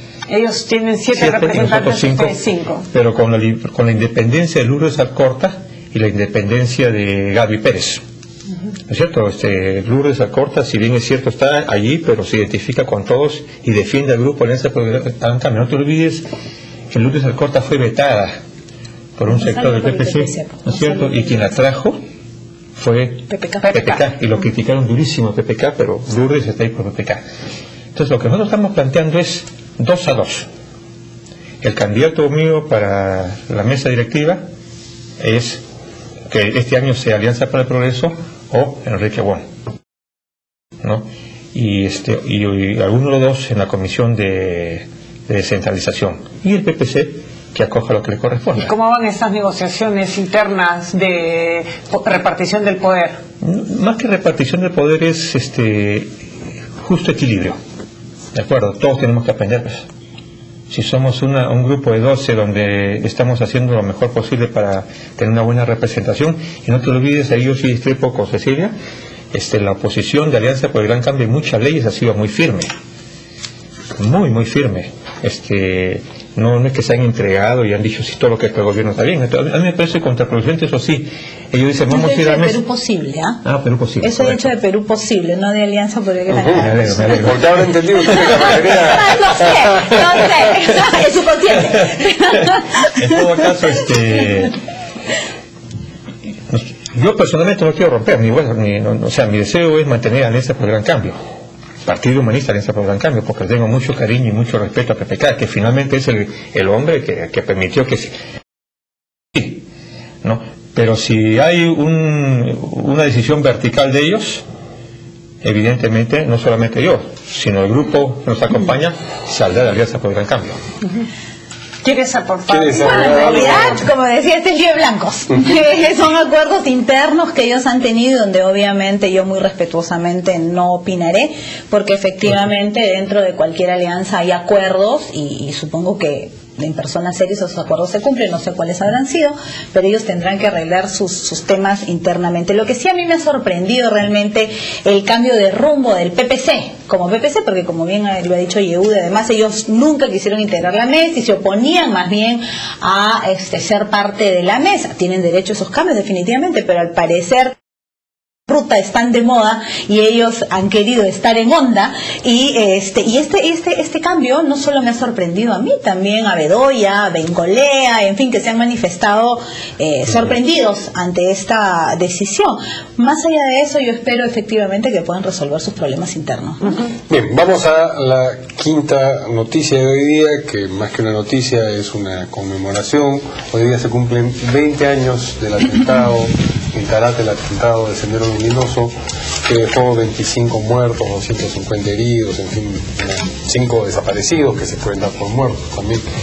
Ellos tienen siete, representantes, cinco, cinco, Pero con la, con la independencia de Lourdes Alcorta y la independencia de Gaby Pérez. ¿No es cierto? Este, Lourdes Alcorta, si bien es cierto, está allí, pero se identifica con todos y defiende al grupo Alianza Cambio. No te olvides que Lourdes Alcorta fue vetada por un sector del PPC, ¿no es cierto? Y quien la trajo fue PPK. Y lo criticaron durísimo PPK, pero Lourdes está ahí por PPK. Entonces lo que nosotros estamos planteando es dos a dos. El candidato mío para la mesa directiva es que este año sea Alianza para el Progreso o Enrique Wong. ¿no? Y, este, y, alguno de los dos en la comisión de, descentralización. Y el PPC que acoja lo que le corresponde. ¿Y cómo van estas negociaciones internas de repartición del poder? Más que repartición del poder es este justo equilibrio. ¿De acuerdo? Todos tenemos que aprender. Pues. Si somos un grupo de 12 donde estamos haciendo lo mejor posible para tener una buena representación, y no te olvides, ahí yo sí discrepo con Cecilia, este, la oposición de Alianza por el Gran Cambio en muchas leyes ha sido muy firme. Muy, muy firme. Este, no, no es que se han entregado y han dicho si todo lo que el gobierno está bien. a mí me parece contraproducente, eso sí. Ellos dicen, vamos a ir a Perú posible, ¿ah? Ah, Perú posible. Eso es hecho de Perú posible, no de Alianza por el Gran uh Me alegro, me alegro. Porque ahora entendí usted que No sé, no sé, es subconsciente. en todo caso, este... Yo personalmente no quiero romper, ni bueno, ni, o sea, mi deseo es mantener Alianza por el Gran Cambio Partido Humanista Alianza por Gran Cambio, porque tengo mucho cariño y mucho respeto a PPK, que finalmente es el, el hombre que, que, permitió que sí, ¿no? Pero si hay un, una decisión vertical de ellos, evidentemente no solamente yo, sino el grupo que nos acompaña saldrá de Alianza por el Gran Cambio. ¿Quieres por favor? Bueno, en realidad, como decía, este es de blancos. Son acuerdos internos que ellos han tenido, donde obviamente yo muy respetuosamente no opinaré, porque efectivamente dentro de cualquier alianza hay acuerdos y, y supongo que en personas serias esos acuerdos se cumplen, no sé cuáles habrán sido, pero ellos tendrán que arreglar sus, temas internamente. Lo que sí a mí me ha sorprendido realmente el cambio de rumbo del PPC, como PPC, porque como bien lo ha dicho Yehuda, además ellos nunca quisieron integrar la mesa y se oponían más bien a este, ser parte de la mesa. Tienen derecho a esos cambios definitivamente, pero al parecer ruta están de moda y ellos han querido estar en onda y este y este este este cambio no solo me ha sorprendido a mí también a Bedoya, a Bengolea, en fin que se han manifestado eh, sorprendidos ante esta decisión más allá de eso yo espero efectivamente que puedan resolver sus problemas internos ¿no? Bien, vamos a la quinta noticia de hoy día, que más que una noticia es una conmemoración. Hoy día se cumplen 20 años del atentado en Tarate, el atentado de Sendero Luminoso, que dejó 25 muertos, 250 heridos, en fin, 5 desaparecidos que se pueden dar por muertos también,